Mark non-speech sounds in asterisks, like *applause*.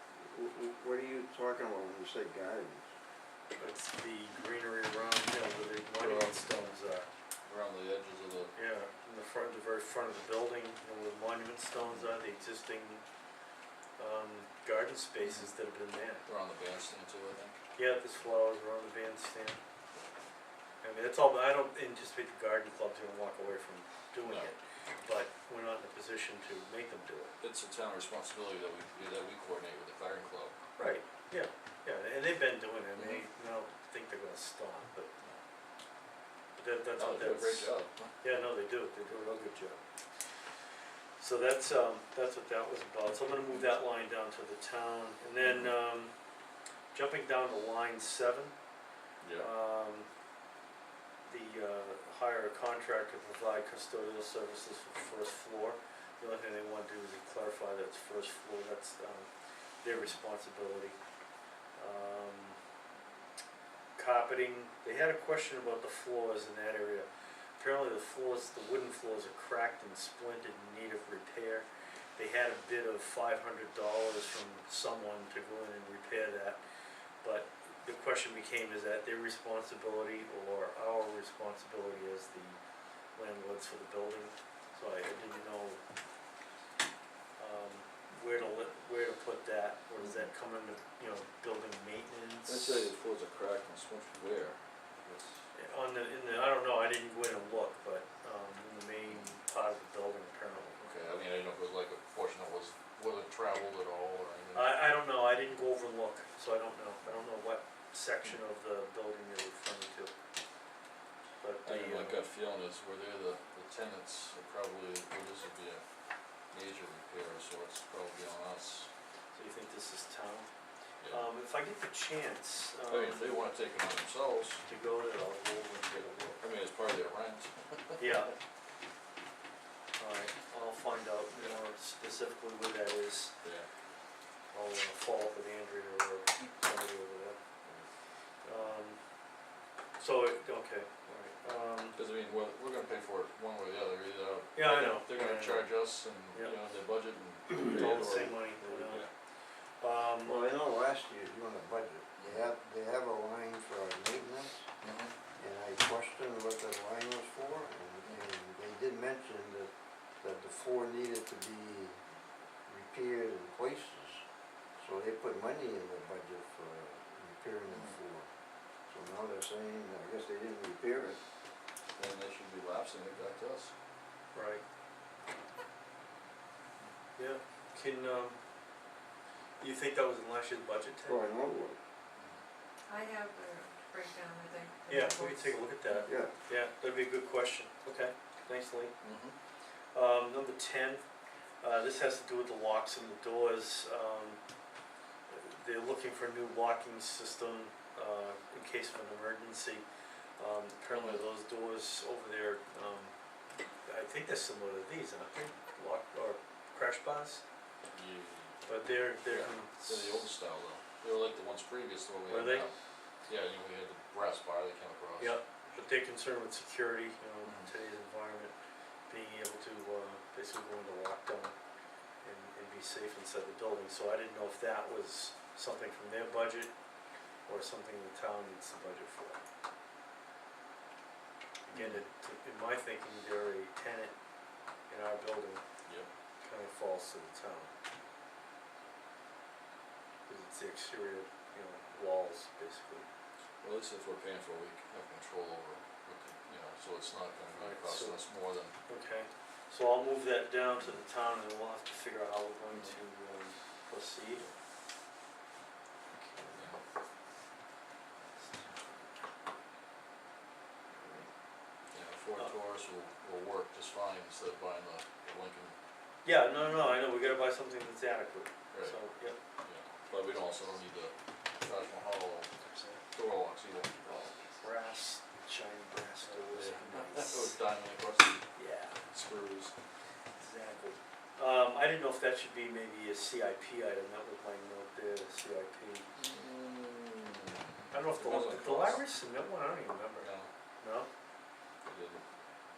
W- w- What are you talking about when you say gardens? It's the greenery around, you know, where the monument stones are. around the edges of the, Yeah, in the front, the very front of the building, you know, where the monument stones are, the existing, um, garden spaces that have been there. around the bandstand too, I think. Yeah, there's flowers around the bandstand. I mean, it's all, I don't anticipate the garden club's gonna walk away from doing No. it, but we're not in a position to make them do it. It's a town responsibility that we, that we coordinate with the garden club. Right. Yeah, yeah, and they've been doing it, and they, Mm-hmm. I don't think they're gonna stop, but, but that, that's No, what Oh, they do a that's. great job. Yeah, no, they do, they do a real good job. So that's, um, that's what that was about, so I'm gonna move that line down to the town, and then, Mm-hmm. um, jumping down to line seven, um, the, uh, hire a contractor to provide custodial services for first floor. The only thing they wanna do is to clarify that's first floor, that's, um, their responsibility. Um, carpeting, they had a question about the floors in that area. Apparently the floors, the wooden floors are cracked and splintered in need of repair. They had a bid of five hundred dollars from someone to go in and repair that. But the question became, is that their responsibility or our responsibility as the landlords for the building? So I I didn't know, um, where to li- where to put that, or does that come into, you know, building maintenance? Let's say the floors are cracked and smushed where? On the, in the, I don't know, I didn't go in and look, but, um, in the main part of the building apparently. Okay, I mean, I didn't know if it was like a portion that was, wasn't traveled at all or anything. I, I don't know, I didn't go over and look, so I don't know, I don't know what section of the building you're referring to. But the, I mean, uh, my gut feeling is where they're the, the tenants, are probably, well, this would be a major repair of sorts, probably on us. so you think this is town? Yeah. Um, if I get the chance, I um, mean, if to they wanna take it on themselves, go there, I'll go over and get a look. I mean, it's part of their rent. Yeah. Alright, I'll find out more specifically where that is, Yeah. I'll uh, follow up with Andrea or somebody over there. Um, so, it- okay, alright, um, Cause I mean, we're, we're gonna pay for it one way or the other, either. Yeah, I they're- know. They're Yeah, I gonna know. charge us and, Yeah. you know, their budget *clears throat* and. they all have the the- same money, you know. Yeah. Um, Well, I know last year doing the budget, they have, they have a line for maintenance, Mhm. and I questioned what that line was for, and, and they did mention that, that the floor needed to be repaired in places. So they put money in the budget for repairing the floor. So now they're saying, I guess they didn't repair it. Then they should be lapsing it back to us. Right. Yeah, can, um, you think that was in last year's budget, Ted? Oh, I know it was, I have a breakdown, I think. of Yeah, the we can take a look at that, yeah. yeah, that'd be a good question, okay, thanks Lee. Mhm. Um, number ten, uh, this has to do with the locks and the doors, um, they're looking for a new locking system, uh, in case of an emergency. Um, apparently those doors over there, um, I think they're similar to these, aren't they, lock, or crash bars? Yeah. But they're, they're, Yeah, They're the old style though, they were like the ones previous to what we Were have they? now. Yeah, you know, we had the brass bar that came across. yeah, but they're concerned with security, you know, in Mhm. today's environment, being able to, uh, basically go into lockdown and, and be safe inside the building, so I didn't know if that was something from their budget or something the town needs to budget for. Mm-hmm. Again, it, in my thinking, they're a tenant in our building, Yep. kind of falls to the town. Cause it's the exterior, you know, walls, basically. Well, at least if we're paying for it, we have control over, what the- you know, so it's not gonna be Right, costing so- us more than, Okay, so I'll move that down to the town and we'll have to figure out how we're going to um, proceed. you know. you know, Ford Uh, Taurus will, will work just fine instead of buying the the Lincoln, Yeah, no, no, I know, we gotta buy something that's adequate, right, so, yep. yeah, but we don't also don't need the Taj Mahal door locks either. Brass, shiny brass doors, *laughs* Those nice, diamond rusty yeah, screws. exactly. Um, I didn't know if that should be maybe a CIP item, that was my note there, CIP. I don't know if the, Depends on did the cost. library submit one, I don't even remember, No, no? it didn't.